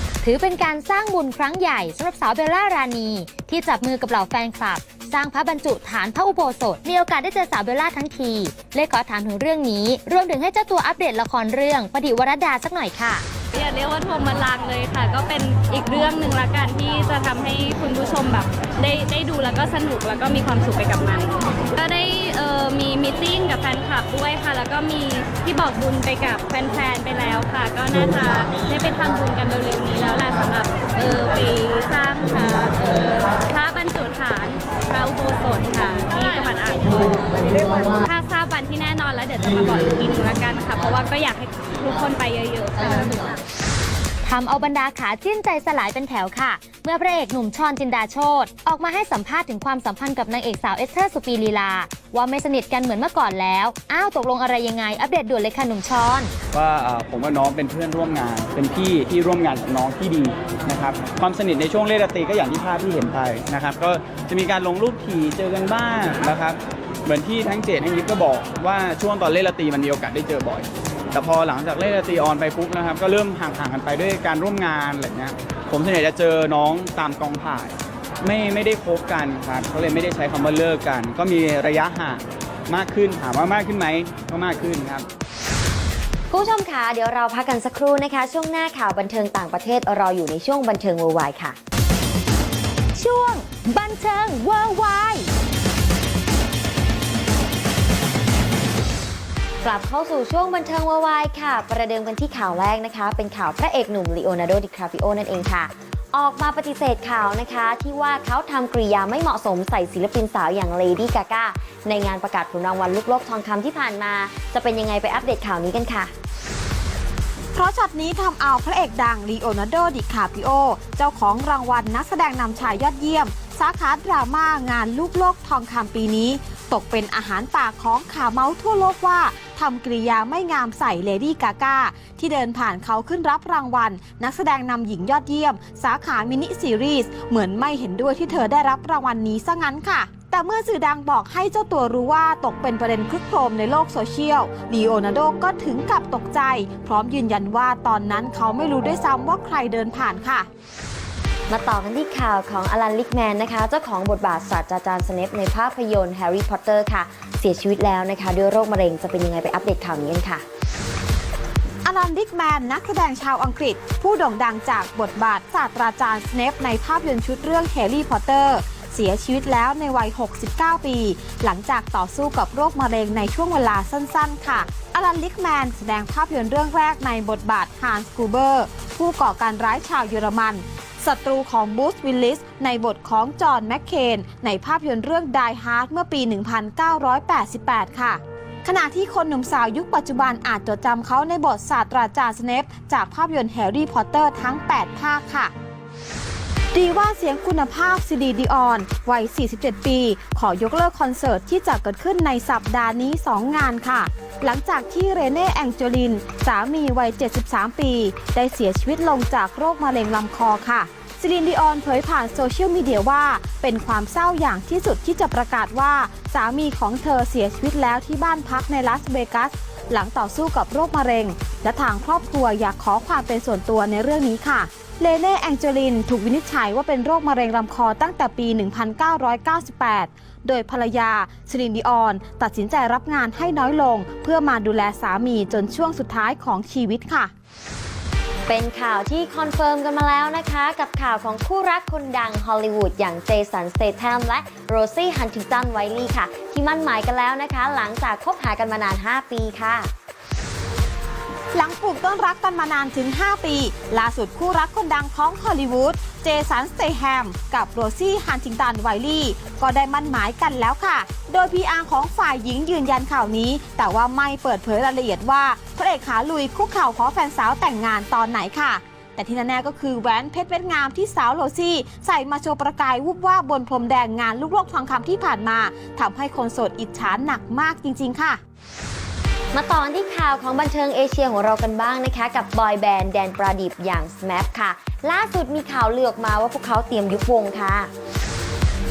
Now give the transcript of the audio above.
ถือเป็นการสร้างบุญครั้งใหญ่สำหรับสาวเบลล่ารานีที่จับมือกับเหล่าแฟนคลับ สร้างพระบรรจุฐานพระอุโบสถ มีโอกาสได้เจอสาวเบลล่าทั้งทีเลยขอถามถึงเรื่องนี้ รวมถึงให้เจ้าตัวอัปเดตละครเรื่องปฏิวรดาสักหน่อยค่ะ อย่าเรียกว่าทวงบัลลังก์เลยค่ะ ก็เป็นอีกเรื่องหนึ่งละกันที่จะทำให้คุณผู้ชมแบบได้ได้ดูแล้วก็สนุกแล้วก็มีความสุขไปกับมัน ก็ได้เอ่อมีมตติ팅กับแฟนคลับด้วยค่ะ แล้วก็มีที่บอกบุญไปกับแฟนๆไปแล้วค่ะ ก็น่าจะได้ไปทำบุญกันเร็วๆนี้แล้วแหละสำหรับเออไปสร้างค่ะเออพระบรรจุ พระอุโบสถค่ะที่จังหวัดอ่างทองถ้าทราบวันที่แน่นอนแล้วเดี๋ยวจะมาบอกอีกทีนึงละกันค่ะ เพราะว่าก็อยากให้ทุกคนไปเยอะๆค่ะทำเอาบรรดาขาจิ้นใจสลายเป็นแถวค่ะ เมื่อพระเอกหนุ่มชอนจินดาโชตออกมาให้สัมภาษณ์ถึงความสัมพันธ์กับนางเอกสาวเอสเธอร์สุปีลีลา ว่าไม่สนิทกันเหมือนเมื่อก่อนแล้ว อ้าวตกลงอะไรยังไง อัปเดตด่วนเลยค่ะหนุ่มชอนว่าเอ่อผมกับน้องเป็นเพื่อนร่วมงาน เป็นพี่ที่ร่วมงานกับน้องที่ดีนะครับความสนิทในช่วงเล่นดนตรีก็อย่างที่ภาพที่เห็นไปนะครับก็จะมีการลงรูปถี่เจอกันบ้างนะครับเหมือนที่ทั้งเจดทั้งยิปก็บอกว่าช่วงตอนเล่นดนตรีมันมีโอกาสได้เจอบ่อย แต่พอหลังจากเล่นดนตรีออนไปปุ๊บนะครับก็เริ่มห่างๆกันไปด้วยการร่วมงานอะไรเงี้ยผมส่วนใหญ่จะเจอน้องตามกองถ่าย ไม่ไม่ได้คบกันครับเขาเลยไม่ได้ใช้คำว่าเลิกกัน ก็มีระยะห่างมากขึ้นถามว่ามากขึ้นไหมก็มากขึ้นครับ คุณผู้ชมคะเดี๋ยวเราพักกันสักครู่นะคะ ช่วงหน้าข่าวบันเทิงต่างประเทศรออยู่ในช่วงบันเทิง w ว r l d w i d e ค่ะ ช่วงบันเทิงเวอร์ไวกลับเข้าสู่ช่วงบันเทิงวายค่ะ ประเดิมกันที่ข่าวแรกนะคะ เป็นข่าวพระเอกหนุ่มลีโอนาร์โดดิคาปิโอนั่นเองค่ะ ออกมาปฏิเสธข่าวนะคะ ที่ว่าเขาทำกริยาไม่เหมาะสมใส่ศิลปินสาวอย่างเลดี้กากในงานประกาศผลรางวัลลูกโลกทองคำที่ผ่านมา จะเป็นยังไงไปอัปเดตข่าวนี้กันค่ะ เพราะช็อตนี้ทำเอาพระเอกดังลีโอนาร์โดดิคาปิโอ เจ้าของรางวัลนักแสดงนำชายยอดเยี่ยม สาขาดราม่างานลูกโลกทองคำปีนี้ ตกเป็นอาหารปากของขาเมาส์ทั่วโลกว่าทำกริยาไม่งามใส่เลดี้กากาที่เดินผ่านเขาขึ้นรับรางวัล นักแสดงนำหญิงยอดเยี่ยม สาขามินิซีรีส์เหมือนไม่เห็นด้วยที่เธอได้รับรางวัลนี้ซะงั้นค่ะแต่เมื่อสื่อดังบอกให้เจ้าตัวรู้ว่าตกเป็นประเด็นคลึกโครมในโลกโซเชียลลีโอนาร์โดก็ถึงกับตกใจ พร้อมยืนยันว่าตอนนั้นเขาไม่รู้ด้วยซ้ำว่าใครเดินผ่านค่ะ มาต่อกันที่ข่าวของอลันลิกแมนนะคะ เจ้าของบทบาทศาสตราจารย์สเนปในภาพยนตร์แฮร์รี่พอตเตอร์ค่ะ เสียชีวิตแล้วนะคะด้วยโรคมะเร็งจะเป็นยังไงไปอัปเดตข่าวนี้กันค่ะอลันดิกแมนนักแสดงชาวอังกฤษ ผู้โด่งดังจากบทบาทศาสตราจารย์สเนปในภาพยนตร์ชุดเรื่องแฮร์รี่พอตเตอร์เสียชีวิตแล้วในวัย 69 ปี หลังจากต่อสู้กับโรคมะเร็งในช่วงเวลาสั้นๆ ค่ะอลันลิกแมนแสดงภาพยนตร์เรื่องแรกในบทบาทฮานส์กูเบอร์ผู้ก่อการร้ายชาวเยอรมัน ศัตรูของบูสวิลลิสในบทของจอห์นแมคเคนในภาพยนตร์เรื่อง Die Hard เมื่อปี 1988 ค่ะขณะที่คนหนุ่มสาวยุคปัจจุบันอาจจดจำเขาในบทศาสตราจารย์สเนปจากภาพยนตร์แฮร์รี่พอตเตอร์ทั้ง 8 ภาคค่ะ ดีว่าเสียงคุณภาพซีดีดิออนวัย 47 ปี ขอยกเลิกคอนเสิร์ตที่จะเกิดขึ้นในสัปดาห์นี้ 2 งานค่ะ หลังจากที่เรเน่แองเจลิน สามีวัย 73 ปี ได้เสียชีวิตลงจากโรคมะเร็งลำคอค่ะซิลินดิออนเผยผ่านโซเชียลมีเดียว่า เป็นความเศร้าอย่างที่สุดที่จะประกาศว่า สามีของเธอเสียชีวิตแล้วที่บ้านพักในลาสเวกัส หลังต่อสู้กับโรคมะเร็ง และทางครอบครัวอยากขอความเป็นส่วนตัวในเรื่องนี้ค่ะ เลเน่แองเจลินถูกวินิจฉัยว่าเป็นโรคมะเร็งลำคอตั้งแต่ปี 1998 โดยภรรยาซลินดิออน ตัดสินใจรับงานให้น้อยลง เพื่อมาดูแลสามีจนช่วงสุดท้ายของชีวิตค่ะ เป็นข่าวที่คอนเฟิร์มกันมาแล้วนะคะ กับข่าวของคู่รักคนดังฮอลลีวูดอย่างเจสันสเตทมและโรซี่ฮันติงตันไวลี่ค่ะ ที่มั่นหมายกันแล้วนะคะ หลังจากคบหากันมานาน 5 ปีค่ะ หลังปลูกต้นรักกันมานานถึง 5 ปี ล่าสุดคู่รักคนดังของฮอลลีวูด เจสัน สเตแฮม กับโรซี่ ฮันติงตัน ไวลี่ ก็ได้มั่นหมายกันแล้วค่ะ โดย PR ของฝ่ายหญิงยืนยันข่าวนี้ แต่ว่าไม่เปิดเผยรายละเอียดว่าพระเอกขาลุยคุกเข่าขอแฟนสาวแต่งงานตอนไหนค่ะแต่ที่แน่ๆก็คือแหวนเพชรเม็ดงามที่สาวโรซี่ ใส่มาโชว์ประกายวุบว่าบบนพรมแดงงานลูกโลกทองคำที่ผ่านมาทำให้คนโสดอิจฉาหนักมากจริง ๆ ค่ะ มาต่อนที่ข่าวของบันเทิงเอเชียของเรากันบ้างนะคะ กับบอยแบนด์แดนประดิบอย่าง SMAP ค่ะ ล่าสุดมีข่าวเลือออกมาว่าพวกเขาเตรียมยุบวงค่ะ